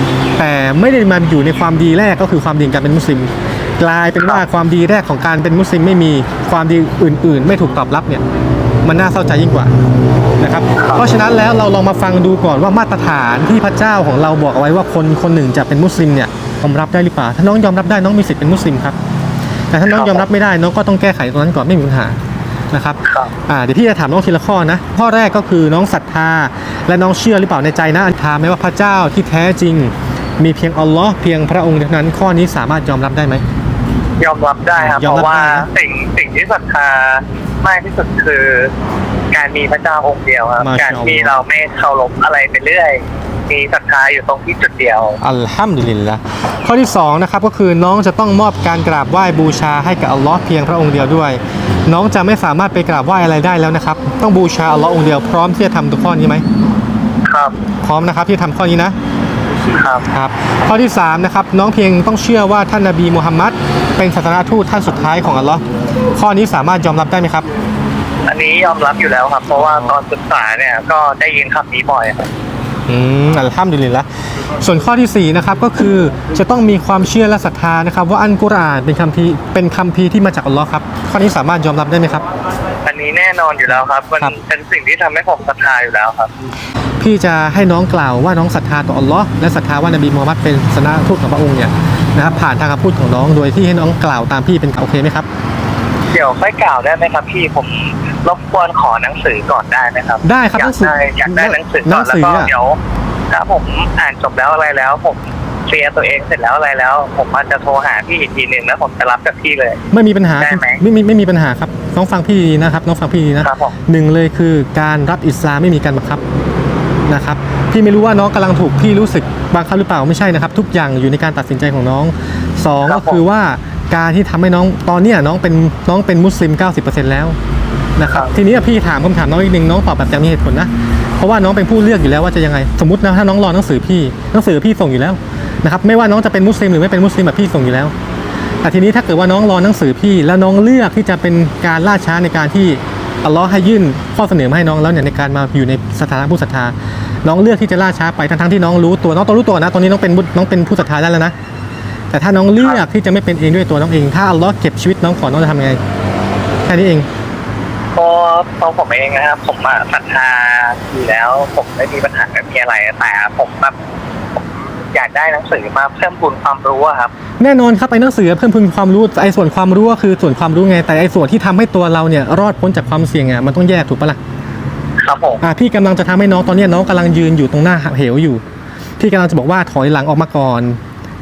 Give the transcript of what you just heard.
แต่ไม่ได้มาอยู่ในความดีแรกก็คือความดีของการเป็นมุสลิม กลายเป็นว่าความดีแรกของการเป็นมุสลิมไม่มีความดีอื่น ๆ ไม่ถูกตอบรับเนี่ย มันน่าเศร้าใจยิ่งกว่านะครับเพราะฉะนั้นแล้วเราลองมาฟังดูก่อนว่ามาตรฐานที่พระเจ้าของเราบอกเอาไว้ว่าคนคนหนึ่งจะเป็นมุสลิมเนี่ยยอมรับได้หรือเปล่าถ้าน้องยอมรับได้น้องมีสิทธิ์เป็นมุสลิมครับ แต่ถ้าน้องยอมรับไม่ได้น้องก็ต้องแก้ไขตรงนั้นก่อนไม่มีปัญหานะครับครับอ่าเดี๋ยวพี่จะถามน้องทีละข้อนะข้อแรกก็คือน้องศรัทธา และน้องเชื่อหรือเปล่าในใจนะถามไหมว่าพระเจ้าที่แท้จริง มีเพียงอัลลอฮ์เพียงพระองค์เท่านั้นข้อนี้สามารถยอมรับได้ไหมยอมรับได้ครับยอเพมรับราะว่าได้นะสิ่งสิ่งที่ศรัทธา มากที่สุดคือการมีพระเจ้าองค์เดียวครับ มาชาอัลลอฮ์ การที่เราไม่เคารพอะไรไปเรื่อย มีศรัทธาอยู่ตรงที่จุดเดียว อัลฮัมดุลิลละข้อที่สองนะครับก็คือน้องจะต้องมอบการกราบไหว้บูชาให้กับอัลลอฮ์เพียงพระองค์เดียวด้วย น้องจะไม่สามารถไปกราบไหว้อะไรได้แล้วนะครับ ต้องบูชาอัลลอฮ์องค์เดียวพร้อมที่จะทำตัวข้อนี้ไหมครับ พร้อมนะครับที่จะทำข้อนี้นะครับ ครับข้อที่3นะครับน้องเพียงต้องเชื่อว่าท่านนบีมูฮัมมัด เป็นศาสนาทูตท่านสุดท้ายของอัลลอฮ์ข้อนี้สามารถยอมรับได้ไหมครับ อันนี้ยอมรับอยู่แล้วครับ เพราะว่าตอนศึกษาเนี่ยก็ได้ยินคำนี้บ่อยครับอืมอัลฮัมดุลิลละส่วนข้อที่ 4 นะครับก็คือจะต้องมีความเชื่อและศรัทธานะครับ ว่าอันกุรอานเป็นคำพีร์เป็นคำพีร์ที่มาจากอัลลอฮ์ครับ ข้อนี้สามารถยอมรับได้ไหมครับ อันนี้แน่นอนอยู่แล้วครับมันครับเป็นสิ่งที่ทำให้ผมศรัทธาอยู่แล้วครับ พี่จะให้น้องกล่าวว่าน้องศรัทธาต่ออัลลอฮ์และศรัทธาว่านบีมูฮัมมัดเป็นศาสนาทูตของพระองค์เนี่ย นะครับผ่านทางคำพูดของน้องโดยที่ให้น้องกล่าวตามพี่เป็นโอเคไหมครับ เดี๋ยวค่อยกล่าวได้ไหมครับพี่ผมรบกวนขอหนังสือก่อนได้ไหมครับได้ครับอยาหนักงสือได้อยากได้หนังสือหนัก่องนแล้วสือก็อะ เดี๋ยวถ้าผมอ่านจบแล้วอะไรแล้ว ผมเคลียร์ตัวเองเสร็จแล้วอะไรแล้ว ผมอาจจะโทรหาพี่อีกทีหนึ่งแล้วผมจะรับจากพี่เลย ไม่มีปัญหาได้ไหม ไม่ไม่ไม่มีปัญหาครับน้องฟังพี่ดีนะครับน้องฟังพี่ดีนะครับผม หนึ่งเลยคือการรับอิสลามไม่มีการบังคับ นะครับพี่ไม่รู้ว่าน้องกำลังถูกพี่รู้สึกบังคับหรือเปล่าไม่ใช่นะครับ ทุกอย่างอยู่ในการตัดสินใจของน้องสองก็คือว่าการที่ทำให้น้องตอนเนี้ยน้องเป็นน้องเป็นมุสลิม 90%แล้วนะครับทีนี้พี่ถามคำถามน้องอีกหนึ่งน้องตอบแบบอย่างมีเหตุผลนะเพราะว่าน้องเป็นผู้เลือกอยู่แล้วว่าจะยังไง สมมตินะถ้าน้องรอหนังสือพี่หนังสือพี่ส่งอยู่แล้วนะครับไม่ว่าน้องจะเป็นมุสลิมหรือไม่เป็นมุสลิมแบบพี่ส่งอยู่แล้วแต่ทีนี้ถ้าเกิดว่าน้องรอหนังสือพี่แล้วน้องเลือกที่จะเป็นการล่าช้าในการที่ อัลลอฮ์ให้ยื่นข้อเสนอมาให้น้องแล้วเนี่ยในการมาอยู่ในสถานะผู้ศรัทธา น้องเลือกที่จะล่าช้าไปทั้งๆที่น้องรู้ตัวน้องต้องรู้ตัวนะ ตอนนี้น้องเป็นน้องเป็นผู้ศรัทธาได้แล้วนะ แต่ถ้าน้องเลือกที่จะไม่เป็นเองด้วยตัวน้องเอง ถ้าอัลลอฮ์เก็บชีวิตน้องก่อนน้องจะทำยังไงแค่นี้เองพอพอผมเองนะครับผมศรัทธาอยู่แล้ว ผมไม่มีปัญหาไม่มีอะไรแต่ผมแบบ อยากได้หนังสือมาเพิ่มพูนความรู้อะครับ แน่นอนครับไอ้หนังสือเพิ่มพูนความรู้ไอ้ส่วนความรู้ก็คือส่วนความรู้ไงแต่ไอ้ส่วนที่ทำให้ตัวเราเนี่ยรอดพ้นจากความเสี่ยงอะมันต้องแยกถูกปะล่ะครับผมอ่าพี่กำลังจะทำให้น้องตอนเนี้ยน้องกำลังยืนอยู่ตรงหน้าเหวอยู่พี่กำลังจะบอกว่าถอยหลังออกมาก่อน